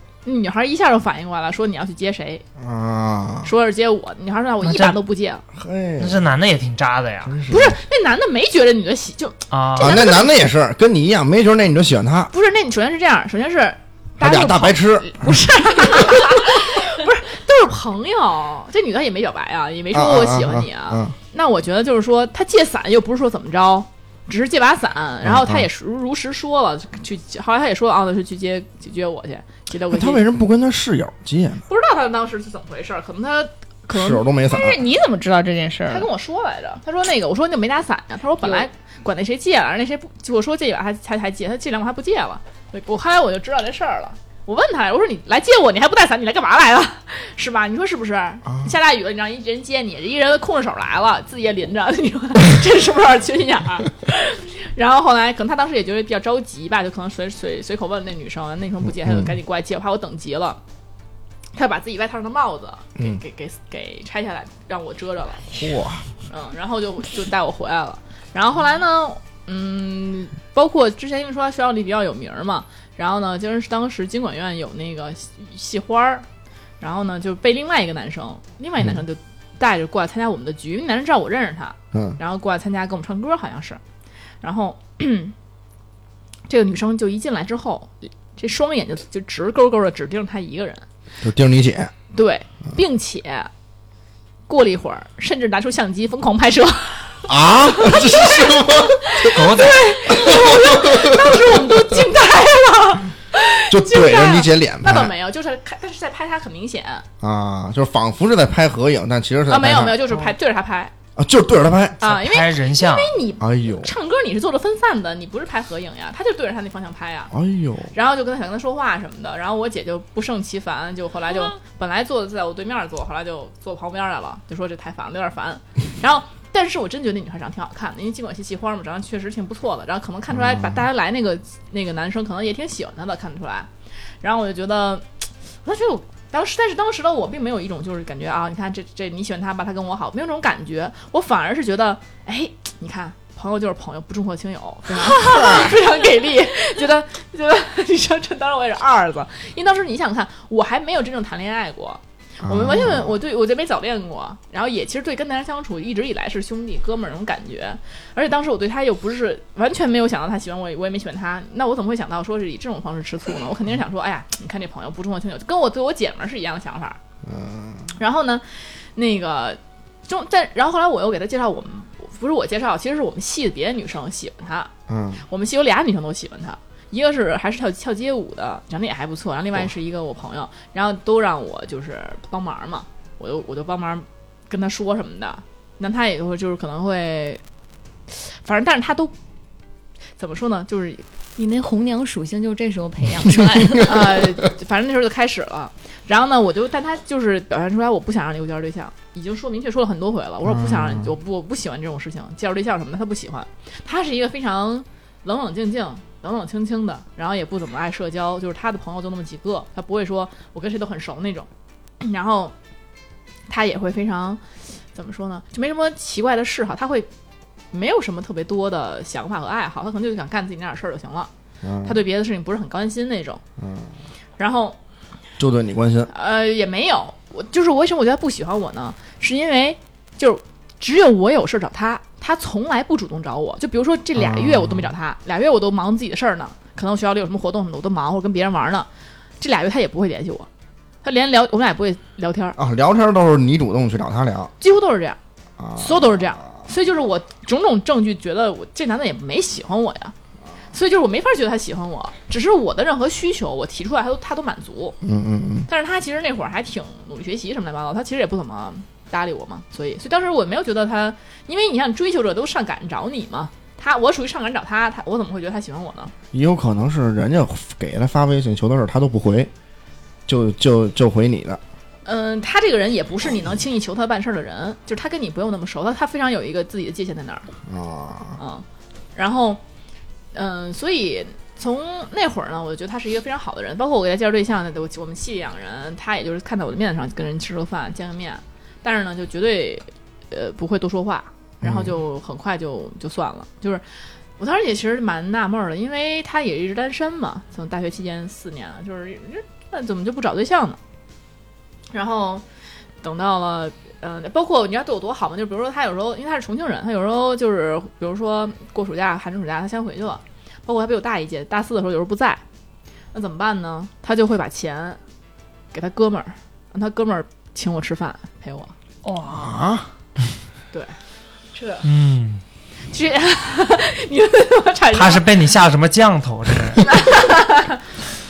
那女孩一下就反应过来了，说你要去接谁？啊，说是接我，女孩说那我那一这把都不借了。嘿那，这男的也挺渣的呀真是不是那男的没觉得女的喜，就啊！啊，那男的也是跟你一样，没准那你就喜欢他，不是那首先是这样，首先是大他家俩都大白痴，不是，不是都是朋友，这女的也没表白啊，也没说我喜欢你啊啊啊啊那我觉得就是说，他借伞又不是说怎么着，只是借把伞，嗯然后他也如如实说了，去后来他也说啊，那是去接去接我去，接到我那去他为什么不跟他室友接呢？不知道他当时是怎么回事儿，可能他可室能友都没伞，但是你怎么知道这件事他儿跟？我说来着，他说那个我说你怎么没拿伞呀、他说本来管那谁借了，那谁不我说借一把还还还借，他借两把还不借了，对我后来我就知道这事儿了。我问他，我说你来借我，你还不带伞，你来干嘛来了？ 是吧？你说是不是？下大雨了，你让一人接你，一人空着手来了，自己也淋着， 你说这是不是有点缺心眼儿？啊 然后后来可能他当时也觉得比较着急吧，就可能随随随口问那女生，那女生不接，他就赶紧过来接我，怕我等急了。他把自己外套上的帽子给、嗯给给给拆下来，让我遮着了。哇，嗯，然后就就带我回来了。然后后来呢，嗯，包括之前因为说他学校里比较有名儿嘛，然后呢，就是当时经管院有那个系系花儿，然后呢就被另外一个男生，另外一个男生就带着过来参加我们的局，那男生知道我认识他，嗯，然后过来参加跟我们唱歌，好像是。然后 这个女生就一进来之后，这双眼就就直勾勾的只盯着他一个人，就盯着你姐，对，并且过了一会儿，甚至拿出相机疯狂拍摄。啊， 这是什么？狗仔当时我们都惊呆了。 就怼着你姐脸那倒拍没有，就是看，但是在拍他很明显啊，啊，就是仿佛是在拍合影，但其实是在没拍有她没有，就是拍对着他拍啊，就是对着他拍。啊，因为拍人像，你哎呦，唱歌你是做着分散的，你不是拍合影呀，他就对着他那方向拍呀。哎呦，然后就跟他想跟他说话什么的，然后我姐就不胜其烦，就后来就本来坐在我对面坐，后来就坐旁边来了，就说这太烦了，有点烦。然后，但是我真觉得那女孩长得挺好看的，因为尽管是系花嘛，长得确实挺不错的。然后可能看出来，把大家来那个那个男生可能也挺喜欢她的，看得出来。然后我就觉得，我当时我当时，但是当时的我并没有一种就是感觉啊，你看这这你喜欢他吧，他跟我好，没有这种感觉，我反而是觉得，哎，你看。朋友就是朋友，不重色轻友，非常 非常给力。觉得觉得你说这当然我也是二子，因为当时你想看，我还没有真正谈恋爱过，我们完全没有我对我就没早恋过，然后也其实对跟男人相处一直以来是兄弟哥们儿那种感觉，而且当时我对他又不是完全没有想到他喜欢我，我也没喜欢他，那我怎么会想到说是以这种方式吃醋呢？我肯定是想说，哎呀，你看这朋友不重色轻友，跟我对我姐们儿是一样的想法。嗯，然后呢，那个中但然后后来我又给他介绍我们。不是我介绍，其实是我们系别的女生喜欢他，嗯，我们系有俩女生都喜欢他，一个是还是跳跳街舞的，长得也还不错，然后另外是一个我朋友，然后都让我就是帮忙嘛，我就我就帮忙跟他说什么的，那他也会就是可能会，反正但是他都怎么说呢，就是你那红娘属性就是这时候培养出来 的。呃，反正那时候就开始了。然后呢，我就但他就是表现出来，我不想让你给我介绍对象，已经说明确说了很多回了。我说我不想让你，我不我不喜欢这种事情，介绍对象什么的，他不喜欢。他是一个非常冷冷静静、冷冷清清的，然后也不怎么爱社交，就是他的朋友就那么几个，他不会说我跟谁都很熟那种。然后他也会非常怎么说呢，就没什么奇怪的嗜好，他会没有什么特别多的想法和爱好，他可能就想干自己那点事儿就行了，嗯他对别的事情不是很关心那种。嗯，然后就对你关心，呃也没有，我就是我为什么我觉得他不喜欢我呢？是因为就是只有我有事儿找他，他从来不主动找我。就比如说这俩月我都没找他，俩月我都忙自己的事儿呢，可能我学校里有什么活动什么的我都忙，或者跟别人玩呢，这俩月他也不会联系我，他连聊我们俩也不会聊天儿，啊，聊天都是你主动去找他聊几乎都是这样。啊，所有都是这样。所以就是我种种证据觉得我这男的也没喜欢我呀，所以就是我没法觉得他喜欢我，只是我的任何需求我提出来他都他都满足。嗯嗯嗯，但是他其实那会儿还挺努力学习什么乱七八糟，他其实也不怎么搭理我嘛，所以所以当时我没有觉得他，因为你像追求者都上赶找你嘛。他，我属于上赶找他，他我怎么会觉得他喜欢我呢？也有可能是人家给他发微信求的事儿，他都不回，就就就回你的，嗯，他这个人也不是你能轻易求他办事儿的人，就是他跟你不用那么熟，他他非常有一个自己的界限在那儿。啊，嗯，然后，嗯，所以从那会儿呢，我觉得他是一个非常好的人。包括我给他介绍对象，我我们系里两人，他也就是看在我的面子上跟人吃个饭、见个面，但是呢，就绝对呃不会多说话，然后就很快就就算了。就是我当时也其实蛮纳闷儿的，因为他也一直单身嘛，从大学期间四年了，就是那怎么就不找对象呢？然后等到了嗯，包括你知道对我多好吗？就比如说他有时候，因为他是重庆人，他有时候就是，比如说过暑假、寒暑假，他先回去了。包括他比我大一届，大四的时候有时候不在，那怎么办呢？他就会把钱给他哥们儿，让他哥们儿请我吃饭陪我。哇， 这啊嗯，其实 你们怎么产生他是被你下了什么降头？这